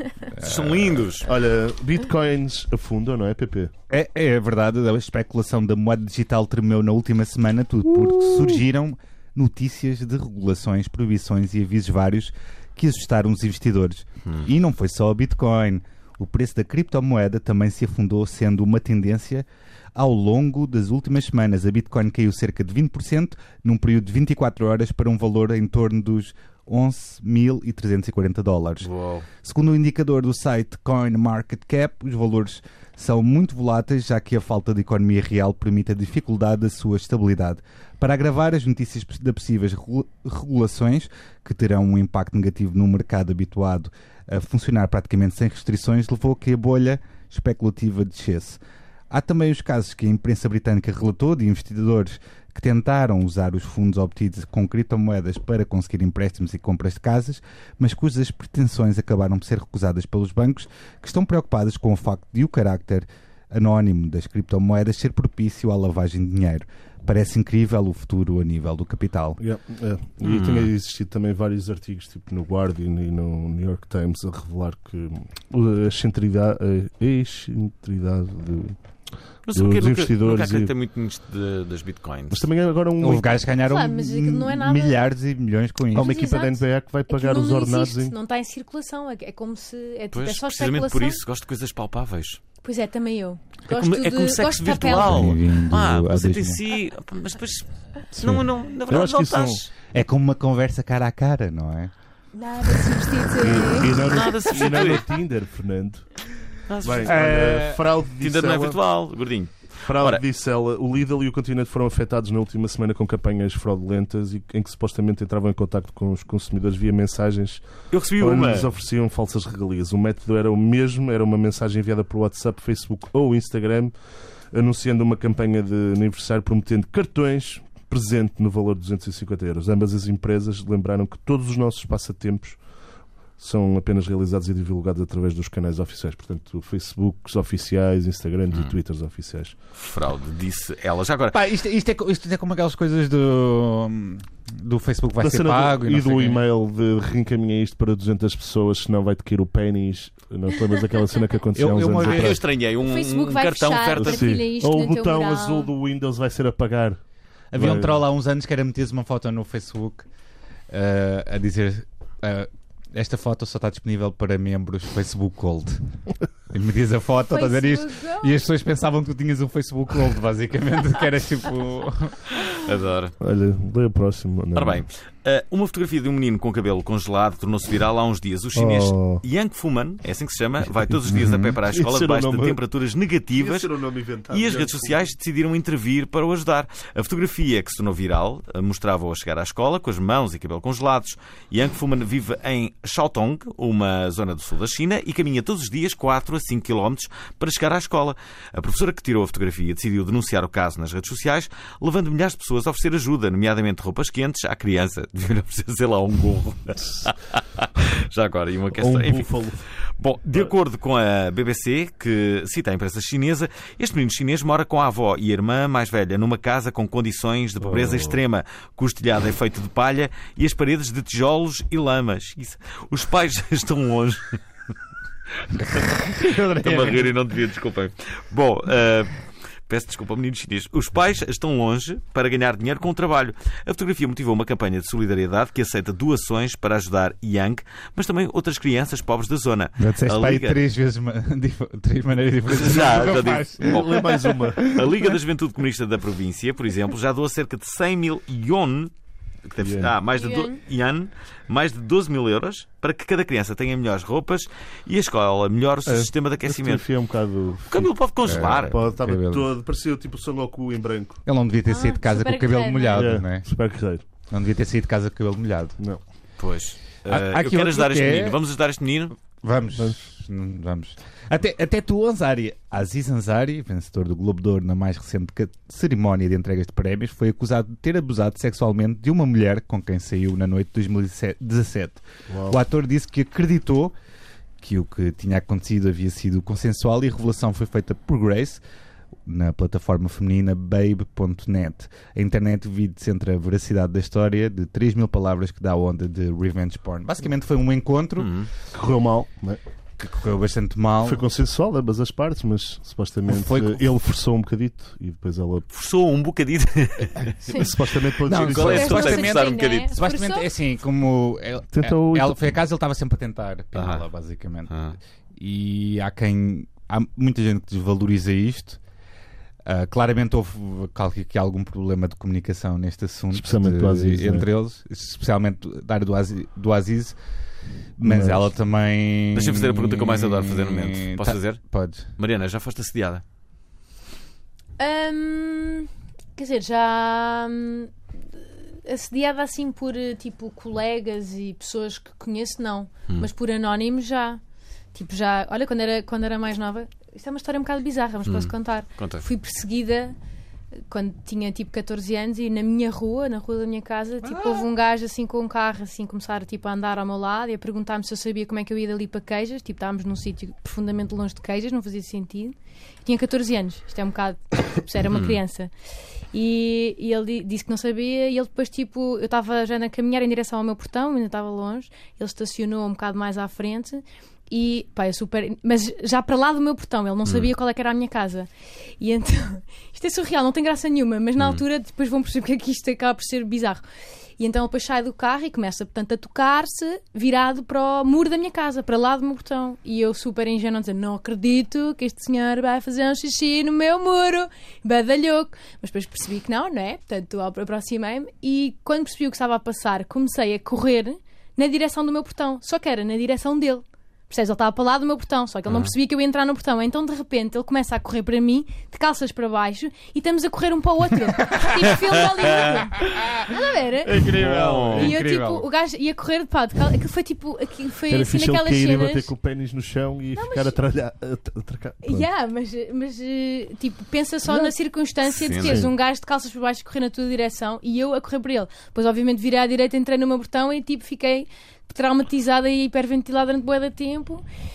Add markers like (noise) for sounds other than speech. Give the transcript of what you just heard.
São lindos. Olha, bitcoins afundam, não é, PP? É, é verdade, a especulação da moeda digital tremeu na última semana, tudo Uh! porque surgiram notícias de regulações, proibições e avisos vários que assustaram os investidores. Hum. E não foi só o Bitcoin. O preço da criptomoeda também se afundou, sendo uma tendência ao longo das últimas semanas. A Bitcoin caiu cerca de 20% num período de 24 horas para um valor em torno dos 11.340 dólares. Uau. Segundo o indicador do site CoinMarketCap, os valores são muito voláteis, já que a falta de economia real permite a dificuldade da sua estabilidade. Para agravar as notícias de possíveis regu- regulações, que terão um impacto negativo no mercado habituado a funcionar praticamente sem restrições, levou a que a bolha especulativa descesse. Há também os casos que a imprensa britânica relatou de investidores que tentaram usar os fundos obtidos com criptomoedas para conseguir empréstimos e compras de casas, mas cujas pretensões acabaram por ser recusadas pelos bancos, que estão preocupados com o facto de o carácter anónimo das criptomoedas ser propício à lavagem de dinheiro. Parece incrível o futuro a nível do capital. Yeah, é. E Hum. tinha existido também vários artigos, tipo no Guardian e no New York Times, a revelar que hum, a excentridade, a excentridade de... Não sei porque Os nunca, investidores nunca e- acreditei muito nisto de- das bitcoins. Mas também agora um, Houve gajos que ganharam Claro, mas aquilo não é nada- milhares e milhões com há isso. uma Mas equipa da exato. NBA que vai Aquilo pagar os É não ordenados existe, em... não está em circulação. É, é como se. É, tipo, é Pois, só precisamente especulação. por isso, gosto de coisas palpáveis. Pois é, também eu. É Gosto como, é de, como gosto sexo de papel. virtual. Bem-vindo Ah, a você tem 2000. si. Mas depois. Não, Eu não, na verdade, acho não que isso um estás. É como uma conversa cara a cara, não é? Nada (laughs) substitui. E não no- Nada se e não no substitui. Tinder, Fernando. Nada se Bem, substitui. olha, fraude Tinder não é de virtual, gordinho. Fraude Ora. disse ela. O Lidl e o Continente foram afetados na última semana com campanhas fraudulentas e em que supostamente entravam em contacto com os consumidores via mensagens Eu recebi onde uma. lhes ofereciam falsas regalias. O método era o mesmo, era uma mensagem enviada por WhatsApp, Facebook ou Instagram, anunciando uma campanha de aniversário prometendo cartões presente no valor de 250 euros. Ambas as empresas lembraram que todos os nossos passatempos são apenas realizados e divulgados através dos canais oficiais, portanto, Facebooks oficiais, Instagrams e Twitters oficiais. Fraude, disse ela. Já agora. Pá, isto, isto é, co- isto é como aquelas coisas do, do Facebook vai Da ser cena do- pago e não sei do quê. e-mail de reencaminha isto para 200 pessoas, senão vai-te cair o pênis. Não te lembras daquela cena que aconteceu Eu- há uns eu uma anos vez- atrás? Eu estranhei um, O Facebook um vai cartão fechar, oferta. vai Partilha isto Ou o no teu botão mural. azul do Windows vai ser a pagar. Havia um Vai- troll há uns anos que era meter uma foto no Facebook eh, a dizer eh, esta foto só está disponível para membros Facebook Gold. E metias a foto, estás a dizer isto? Facebook. E as pessoas pensavam que tu tinhas um Facebook Gold, basicamente, que (laughs) era tipo. Adoro. Olha, lê o próximo. não. é? Ora bem, ah, uma fotografia de um menino com cabelo congelado tornou-se viral há uns dias. O chinês Oh. Yang Fuman, é assim que se chama, vai todos os dias a pé para a escola Esse era o debaixo de nome. temperaturas Devia negativas ser um nome inventado. E as redes sociais decidiram intervir para o ajudar. A fotografia que se tornou viral eh, mostrava-o a chegar à escola com as mãos e cabelo congelados. Yang Fuman vive em Shaotong, uma zona do sul da China, e caminha todos os dias 4 a 5 km para chegar à escola. A professora que tirou a fotografia decidiu denunciar o caso nas redes sociais, levando milhares de pessoas a oferecer ajuda, nomeadamente roupas quentes à criança. (laughs) Deviam oferecer, sei lá, um gorro. Já agora, e uma Ou questão. um Enfim, búfalo. Bom, de acordo com a BBC, que cita a imprensa chinesa, este menino chinês mora com a avó e a irmã mais velha numa casa com condições de pobreza extrema, cujo telhado é feito de palha e as paredes de tijolos e lamas. Isso. Os pais (laughs) estão longe. Estou-me (laughs) a Tipo, rir e não devia, desculpem. Bom, ah, peço desculpa ao menino chinês. Os pais estão longe para ganhar dinheiro com o trabalho. A fotografia motivou uma campanha de solidariedade que aceita doações para ajudar Yang, mas também outras crianças pobres da zona. Já disseste A para aí Liga- três vezes ma- (laughs) dif- três maneiras diferentes. Já, do já rapaz. disse. Bom, Lê mais uma. a Liga da Juventude Comunista da Província, por exemplo, já doou cerca de 100 mil yuan, que deve ser, Yuan. ah, mais, de do, Yuan. yuan, mais de 12 mil euros, para que cada criança tenha melhores roupas e a escola melhore o seu É, sistema de A tipo aquecimento. fotografia é um bocado. O cabelo pode É. congelar. Pá, Estava Cabelo. todo. Parecia tipo Son Goku em branco. Ele não devia ter Ah, saído de casa com o super cabelo guerreiro. molhado, É, não é? Super guerreiro. Não devia ter saído de casa com o cabelo molhado. Não. Pois. Há- Eh, eu há aqui quero outro ajudar que este é- menino. Vamos ajudar este menino? Vamos. Hum, Vamos. Até, até tu, Ansari. Aziz Ansari, vencedor do Globo de Ouro na mais recente ca- cerimónia de entregas de prémios, foi acusado de ter abusado sexualmente de uma mulher com quem saiu na noite de 2017. Uau. O ator disse que acreditou que o que tinha acontecido havia sido consensual e a revelação foi feita por Grace na plataforma feminina babe.net. A internet divide-se entre a veracidade da história de 3 mil palavras que dá a onda de revenge porn. Basicamente foi um encontro Correu mal. não é? que correu bastante mal. Foi consensual ambas as partes, mas supostamente Foi- eh, ele forçou um bocadito e depois ela. Forçou um bocadinho. (laughs) Supostamente pela Não, Qual é a Sim, sua supostamente- forçar um né? bocadinho? Supostamente é assim, como ele, Tentou- ela foi a casa, ele estava sempre a tentar piná-la, Ah. basicamente. Ah. E há quem. Há muita gente que desvaloriza isto. Ah, claramente houve calco aqui algum problema de comunicação neste assunto. Especialmente de- do Aziz, é? Entre eles, especialmente da área do Aziz. Do Aziz mas, Mas- ela também. Deixa-me fazer a pergunta que eu mais adoro fazer no momento. Posso Tá- fazer? Podes. Mariana, já foste assediada? Hum, quer dizer, já hum, assediada assim por eh, tipo colegas e pessoas que conheço, não, mas por anónimo já. Tipo, já, olha, quando era, quando era mais nova, isto é uma história um bocado bizarra, mas posso contar. Conta. Fui perseguida eh, quando tinha tipo 14 anos e na minha rua, na rua da minha casa, tipo, houve um gajo assim com um carro, assim, começar tipo, a andar ao meu lado e a perguntar-me se eu sabia como é que eu ia dali para queijas. Tipo, estávamos num sítio profundamente longe de queijas, não fazia sentido. Tinha 14 anos, isto é um bocado, (coughs) tipo, se era uma criança. E, e ele di- disse que não sabia, e ele depois, tipo, eu estava já a caminhar em direção ao meu portão, ainda estava longe, ele estacionou um bocado mais à frente. E, pá, eu super. Mas já para lá do meu portão, ele não sabia qual é que era a minha casa. E então, (laughs) isto é surreal, não tem graça nenhuma, mas na altura depois vão perceber porque é que isto acaba por ser bizarro. E então ele depois sai do carro e começa, portanto, a tocar-se virado para o muro da minha casa, para lá do meu portão. E eu super ingênua a dizer, não acredito que este senhor vai fazer um xixi no meu muro, badalhoco. Mas depois percebi que não, não é? Portanto, apro- aproximei-me e quando percebi o que estava a passar, comecei a correr na direção do meu portão, só que era na direção dele. Percebes? Ele estava para lá do meu portão, só que Ah. ele não percebia que eu ia entrar no portão. Então, de repente, ele começa a correr para mim, de calças para baixo, e estamos a correr um para o (laughs) outro. tipo, filme Hollywood. Nada a É ver? Incrível! E eu, tipo, o gajo ia correr de pá, de cal... aquilo foi tipo, aquilo foi Era assim fixe ele naquelas cair e cenas. bater com o pênis no chão e ficar mas- atralha- at- atraca- Pronto. Yeah, mas, mas eh, tipo, pensa só na circunstância Sim, de teres sim. um gajo de calças por baixo a correr na tua direção e eu a correr por ele. Depois, obviamente, virei à direita, entrei no meu portão e tipo, fiquei traumatizada e hiperventilada durante boa de tempo.